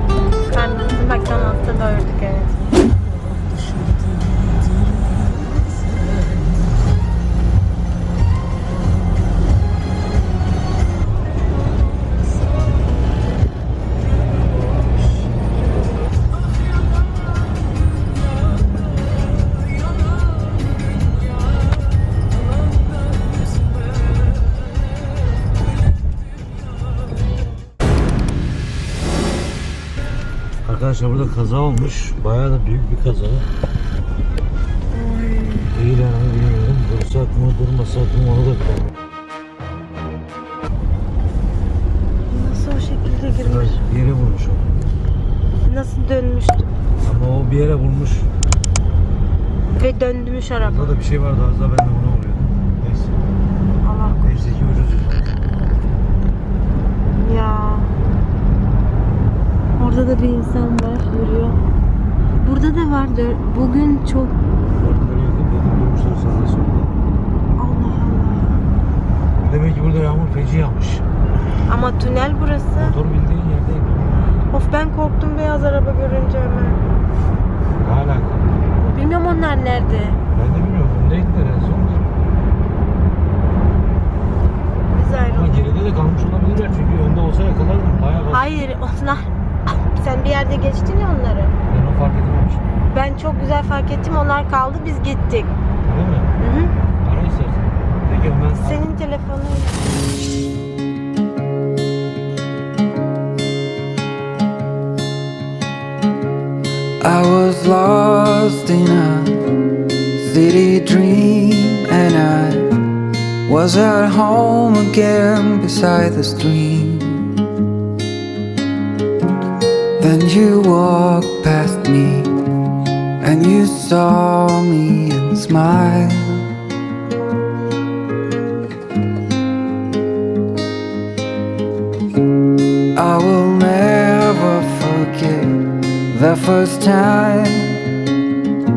Karnımızı McDonald's'ta doyurduk evet. Arkadaşlar burada kaza olmuş. Bayağı da büyük bir kaza. Mi bilmiyorum. Dursak mı durmasak mı onu da bilmiyorum. Nasıl o şekilde girmiş? Bir yere vurmuş o. Nasıl dönmüştü? Ama o bir yere vurmuş. Ve döndürmüş araba. Burada da bir şey vardı az daha ben de ona vuruyordum. Neyse. Allah Neyse ki ucuz. Ya. Orada da bir insan var yürüyor. Burada da var. Bugün çok. Allah Allah. Demek ki burada yağmur feci yağmış. Ama tünel burası. Motor bildiğin yerdeydi. Of ben korktum beyaz araba görünce hemen. Ne alaka? Bilmiyorum onlar nerede. Ben de bilmiyorum. Öndeydiler en son. Biz Ama ayrıldık. geride de kalmış olabilirler çünkü önde olsa yakalardım. Bayağı bas. Hayır onlar. Sen bir yerde geçtin ya onları. Ben onu fark edememiştim. Ben çok güzel fark ettim onlar kaldı biz gittik. Değil mi? Hı hı. Ara istersen. Peki ben Senin telefonun. I was lost in a city dream, and I was at home again beside the stream. Then you walked past me, and you saw me and smiled. I will never forget the first time